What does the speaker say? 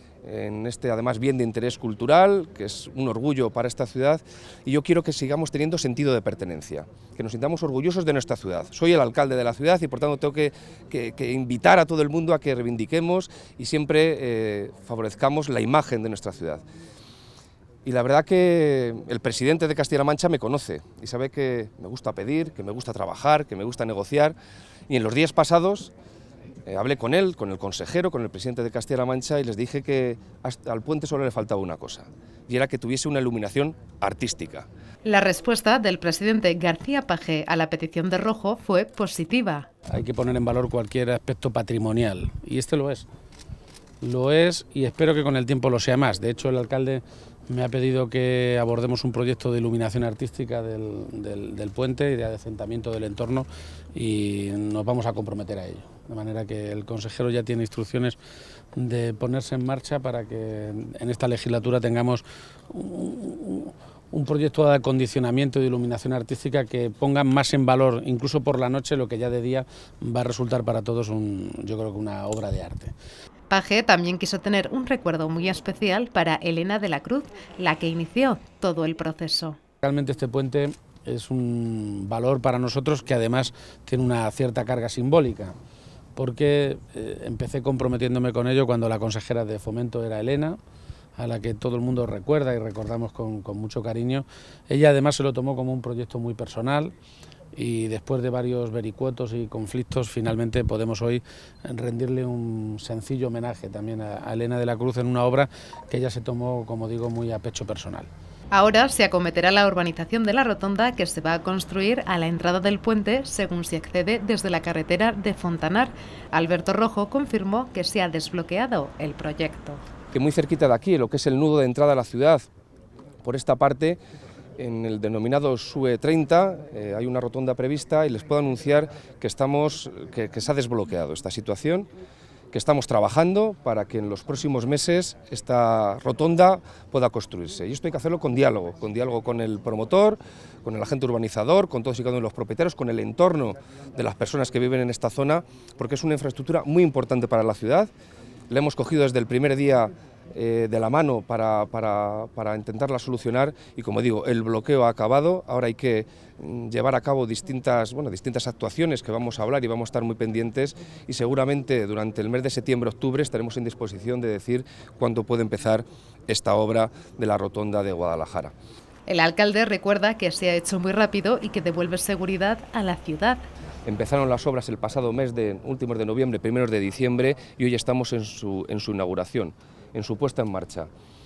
en este además bien de interés cultural, que es un orgullo para esta ciudad, y yo quiero que sigamos teniendo sentido de pertenencia, que nos sintamos orgullosos de nuestra ciudad. Soy el alcalde de la ciudad y por tanto tengo que, invitar a todo el mundo a que reivindiquemos y siempre eh, favorezcamos la imagen de nuestra ciudad. Y la verdad que el presidente de Castilla-La Mancha me conoce y sabe que me gusta pedir, que me gusta trabajar, que me gusta negociar, y en los días pasados eh, hablé con él, con el consejero, con el presidente de Castilla-La Mancha y les dije que al puente solo le faltaba una cosa, y era que tuviese una iluminación artística. La respuesta del presidente García Paje a la petición de Rojo fue positiva. Hay que poner en valor cualquier aspecto patrimonial, y este lo es. Lo es y espero que con el tiempo lo sea más. De hecho, el alcalde me ha pedido que abordemos un proyecto de iluminación artística del, puente y de adecentamiento del entorno y nos vamos a comprometer a ello. De manera que el consejero ya tiene instrucciones de ponerse en marcha para que en esta legislatura tengamos un, proyecto de acondicionamiento y de iluminación artística que ponga más en valor, incluso por la noche, lo que ya de día va a resultar para todos un, yo creo que una obra de arte. Paje también quiso tener un recuerdo muy especial para Elena de la Cruz, la que inició todo el proceso. Realmente este puente es un valor para nosotros que además tiene una cierta carga simbólica, porque eh, empecé comprometiéndome con ello cuando la consejera de fomento era Elena, a la que todo el mundo recuerda y recordamos con, con mucho cariño. Ella además se lo tomó como un proyecto muy personal, y después de varios vericuetos y conflictos finalmente podemos hoy rendirle un sencillo homenaje también a Elena de la Cruz en una obra que ella se tomó, como digo, muy a pecho personal. Ahora se acometerá la urbanización de la rotonda que se va a construir a la entrada del puente según se accede desde la carretera de Fontanar. Alberto Rojo confirmó que se ha desbloqueado el proyecto. Que muy cerquita de aquí, lo que es el nudo de entrada a la ciudad, por esta parte en el denominado SUE 30 eh, hay una rotonda prevista y les puedo anunciar que, estamos, que, se ha desbloqueado esta situación, que estamos trabajando para que en los próximos meses esta rotonda pueda construirse. Y esto hay que hacerlo con diálogo, con diálogo con el promotor, con el agente urbanizador, con todos y cada uno de los propietarios, con el entorno de las personas que viven en esta zona, porque es una infraestructura muy importante para la ciudad. Le hemos cogido desde el primer día eh, de la mano para, para, intentarla solucionar y como digo, el bloqueo ha acabado, ahora hay que mm, llevar a cabo distintas, bueno, distintas actuaciones que vamos a hablar y vamos a estar muy pendientes y seguramente durante el mes de septiembre-octubre estaremos en disposición de decir cuándo puede empezar esta obra de la rotonda de Guadalajara. El alcalde recuerda que se ha hecho muy rápido y que devuelve seguridad a la ciudad. Empezaron las obras el pasado mes de últimos de noviembre, primeros de diciembre y hoy estamos en su, en su inauguración en su puesta en marcha,